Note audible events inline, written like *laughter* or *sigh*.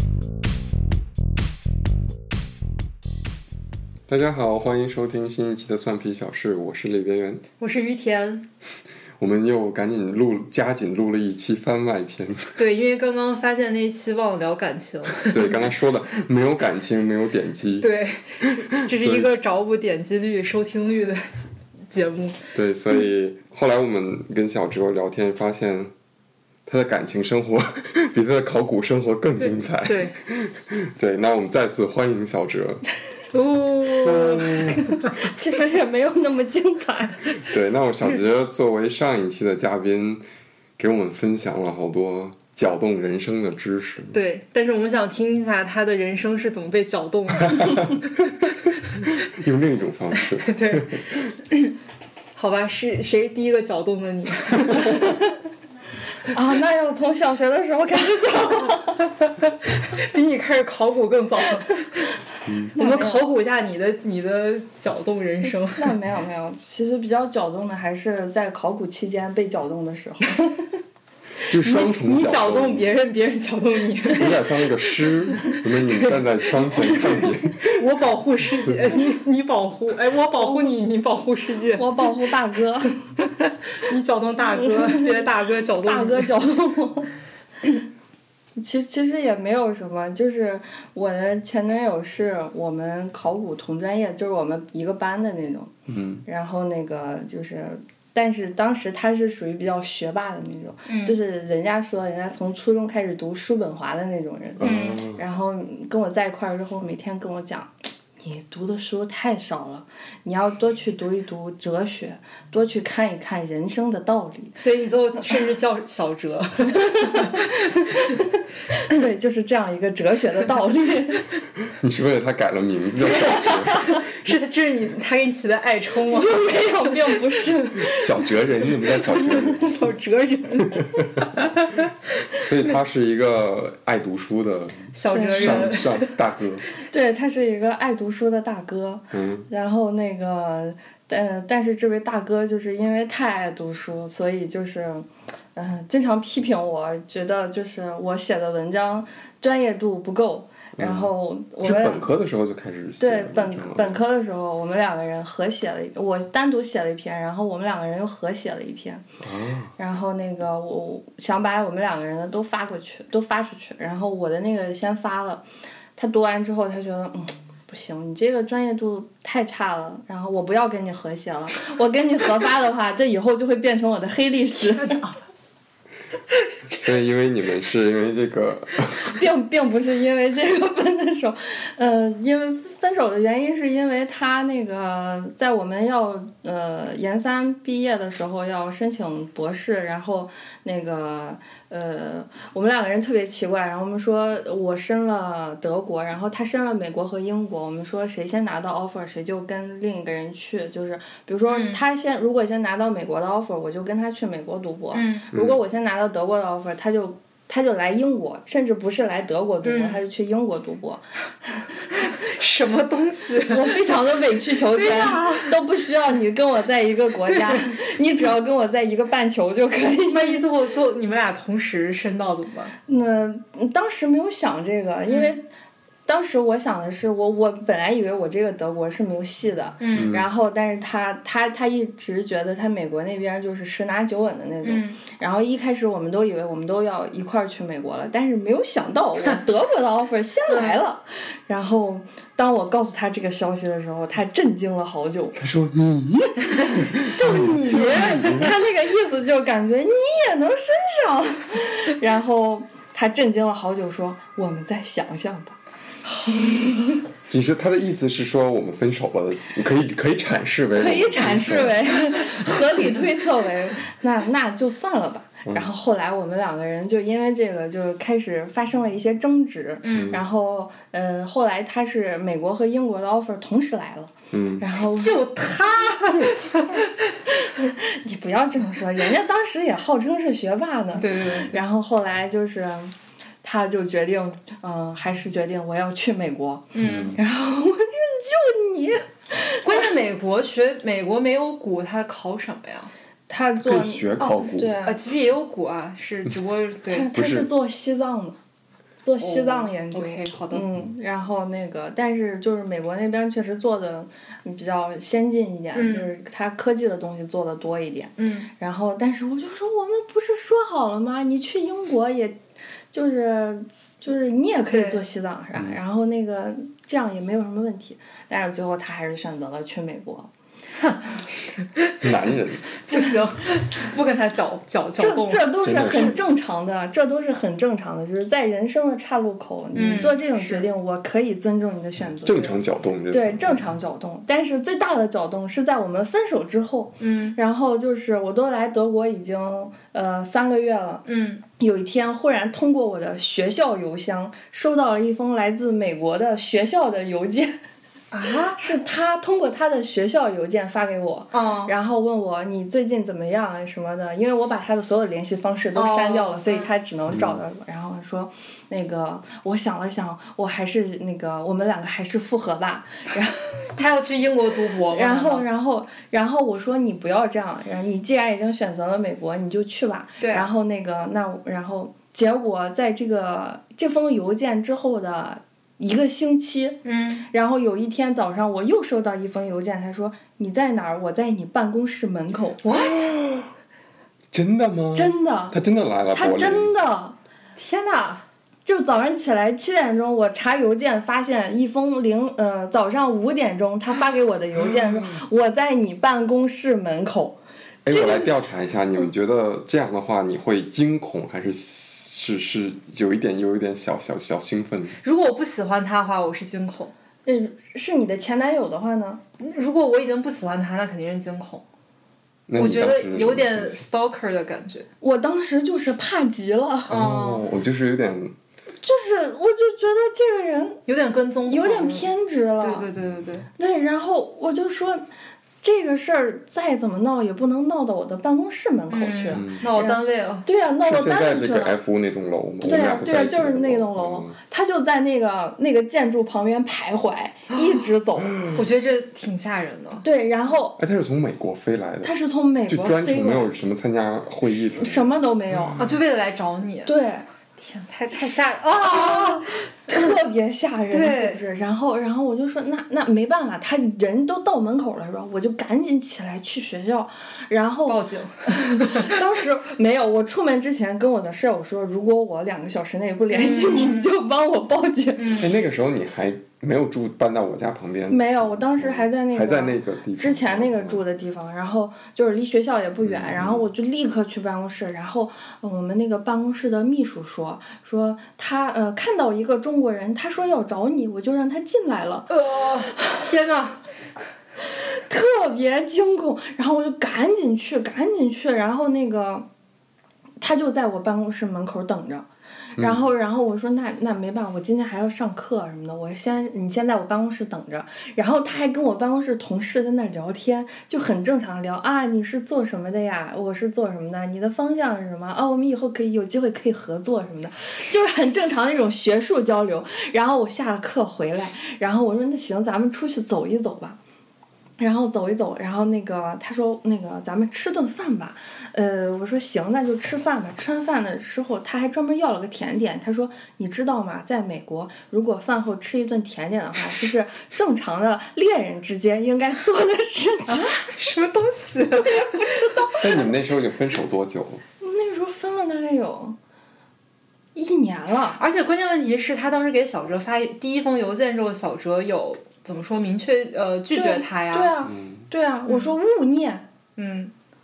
大家好，欢迎收听新一期的《蒜皮小事》，我是李边缘。我是于田，我们又赶紧录，加紧录了一期番外篇。 *laughs* 对，因为刚刚发现那一期忘了聊感情，对，刚才说的没有感情，没有点击， *laughs* 对，这是一个找补点击率、收听率的节节目，对，所以后来我们跟小植友聊天，发现他的感情生活 *laughs* 比他的考古生活更精彩。对，对那我们再次欢迎小哲。 *laughs* 哦， *laughs* 其实也没有那么精彩。对，那我小哲作为上一期的嘉宾，给我们分享了好多搅动人生的知识。对，但是我们想听一下他的人生是怎么被搅动 *laughs* 的，用另一种方 *laughs* 式，对，好吧，是谁第一个搅动的你？ *laughs* *laughs* 啊，那要从小学的时候开始讲。比你开始考古更早，我们考古一下你的你的搅动人生， *laughs* 那没有没有，其实比较搅动的还是在考古期间被搅动的时候。就双重你搅搅动别人，别人搅动你，有点像那个诗，什么你站在窗前看别 *laughs* 人，我保护世界，你你保护，哎，我保护你，你保护世界。我保护大哥，你搅动大哥，别大哥搅动大你哥搅动我。 *coughs* 其其实也没有什么，就是我的前男友是我们考古同专业，就是我们一个班的那种。嗯，然后那个就是，但是当时他是属于比较学霸的那种，就是人家说人家从初中开始读叔本华的那种人，嗯然后跟我在一块儿之后，每天跟我讲。你读的书太少了，你要多去读一读哲学，多去看一看人生的道理。所以你最后甚至叫小哲， *laughs* 对，就是这样一个哲学的道理。你是为了他改了名字叫小哲，是这是你他给你起的爱称 *laughs* 吗？没有，并不是。小哲人，你们叫小哲 *laughs* 人， *laughs* 小哲人，所以他是一个爱读书的小哲上人，上大哥，对他是一个爱读书的大哥，嗯然后那个，但但是这位大哥就是因为太爱读书，所以就是，嗯、经常批评我，觉得就是我写的文章专业度不够，然后我嗯是们俩本科的时候就开始写对文本章了本科的时候，我们两个人合写了一，我单独写了一篇，然后我们两个人又合写了一篇，啊，然后那个我想把我们两个人的都发过去，都发出去。然后我的那个先发了，他读完之后，他觉得嗯不行，你这个专业度太差了，然后我不要跟你合写了，我跟你合发的话，这以后就会变成我的黑历史，所以因为你们是因为这个，并并不是因为这个分的手，呃，因为分手的原因是因为他那个在我们要呃研三毕业的时候要申请博士，然后那个呃我们两个人特别奇怪，然后我们说我申了德国，然后他申了美国和英国，我们说谁先拿到 offer 谁就跟另一个人去，就是比如说他先、如果先拿到美国的 offer，我就跟他去美国读博，如果我先拿到德国的 offer，他就。他就来英国，甚至不是来德国读博，他就去英国读博。什么东西？ *laughs* 我非常的委曲求全，都不需要你跟我在一个国家，你只要跟我在一个半球就可以。万一最后最后你们俩同时申到怎么办？那当时没有想这个，因为当时我想的是，我我本来以为我这个德国是没有戏的，嗯然后但是他他他一直觉得他美国那边就是十拿九稳的那种，然后一开始我们都以为我们都要一块儿去美国了，但是没有想到我 *laughs* 德国的 offer 先来了，然后当我告诉他这个消息的时候，他震惊了好久，他说 *laughs* 你就你，他那个意思就感觉你也能升上，然后他震惊了好久，说我们再想想吧。你说他的意思是说我们分手了，你可以可以阐释为可以阐释为合理推测为，那那就算了吧。然后后来我们两个人就因为这个就开始发生了一些争执，然后呃后来他是美国和英国的 offer 同时来了，嗯然后 *laughs* 就他，你不要这么说，人家当时也号称是学霸呢，对对对，然后后来就是，他就决定，嗯、还是决定我要去美国。嗯。然后我说就你，关键美国学美国没有鼓，他考什么呀？他做哦可以学考古，对 *laughs* 啊，其实也有鼓啊，是只不过对他他是是做西藏的，做西藏研哦究。OK，好的。嗯，然后那个，但是就是美国那边确实做的比较先进一点，嗯就是它科技的东西做的多一点。嗯然后，但是我就说，我们不是说好了吗？你去英国也，就是就是你也可以对做西藏是嗯吧？然后那个这样也没有什么问题。但是最后他还是选择了去美国。男人，不行，不跟他搅搅搅这动。这都是真的很正常的，这都是很正常的，就是在人生的岔路口，嗯你做这种是决定，我可以尊重你的选择。正常搅动这对正常搅动，但是最大的搅动是在我们分手之后。嗯然后就是我都来德国已经呃三个月了，嗯有一天忽然通过我的学校邮箱收到了一封来自美国的学校的邮件， *laughs* 啊是他通过他的学校邮件发给我，哦然后问我你最近怎么样啊什么的，因为我把他的所有联系方式都删掉了，哦所以他只能找到我。然后我说，那个我想了想，我还是那个我们两个还是复合吧。 *laughs* 然后他要去英国读博吗？然后然后然后我说你不要这样，然后你既然已经选择了美国，你就去吧。对然后那个那我然后结果在这个这封邮件之后的一个星期，嗯然后有一天早上，我又收到一封邮件，他说你在哪儿？我在你办公室门口。what？真的吗？真的，他真的来了柏他林，真的。天哪，就早上起来七点钟，我查邮件发现一封零呃早上五点钟他发给我的邮件说嗯我在你办公室门口，哎，我来调查一下，你们觉得这样的话，你会惊恐还是是是有一点有一点小小小兴奋？如果我不喜欢他的话，我是惊恐；嗯是你的前男友的话呢？如果我已经不喜欢他，那肯定是惊恐。那你我觉当得时有点是 stalker 的感觉。我当时就是怕极了，嗯哦，我就是有点就是我就觉得这个人有点跟踪，有点。偏执了，对对对对对，对，然后我就说，这个事儿再怎么闹也不能闹到我的办公室门口嗯去。嗯嗯那我单位啊，对呀、闹是到现单在位这去个了。 F 那栋楼吗？我对们呀、俩都对呀、在一起就是那栋栋楼嗯，他就在那个那个建筑旁边徘徊，啊一直走。我觉得这挺吓人的。对，然后哎，他是从美国飞来的他，是从美就国专飞程没过有什么参加会议什么来，的。什么都没有。啊，就为了来找你，对，天，太太吓 *laughs* 人啊！特别吓人，对是不是？然后，然后我就说，那那没办法，他人都到门口了，是吧？我就赶紧起来去学校，然后报警，当时没有，我出门之前跟我的舍友说，如果我两个小时内不联系你，嗯你就帮我报警。哎，那个时候你还没有住搬到我家旁边， *laughs* 没有，我当时还在那个还在那个地方嗯之前那个住的地方，然后就是离学校也不远，然后我就立刻去办公室，然后呃我们那个办公室的秘书说说他呃看到一个中国人，他说要找你，我就让他进来了。呃，天哪，特别惊恐，然后我就赶紧去，赶紧去，然后那个他就在我办公室门口等着。然后，然后我说那那没办法，我今天还要上课什么的，我先你先在我办公室等着。然后他还跟我办公室同事在那聊天，就很正常聊啊，你是做什么的呀？我是做什么的？你的方向是什么？啊，我们以后可以有机会可以合作什么的，就是很正常的那种学术交流。然后我下了课回来，然后我说那行，咱们出去走一走吧。然后走一走，然后那个他说那个咱们吃顿饭吧，呃，我说行，那就吃饭吧。吃完饭的时候，他还专门要了个甜点，他说你知道吗？在美国，如果饭后吃一顿甜点的话，就是正常的恋人之间应该做的事情。啊什么东西？但你们那时候已经分手多久了？ *laughs* 嗯 *laughs* 那个时候分了大概有一年了，而且关键问题是他当时给小哲发第一封邮件之后，小哲有怎么说明确呃拒绝他呀？对啊，嗯对啊，我说勿念。嗯，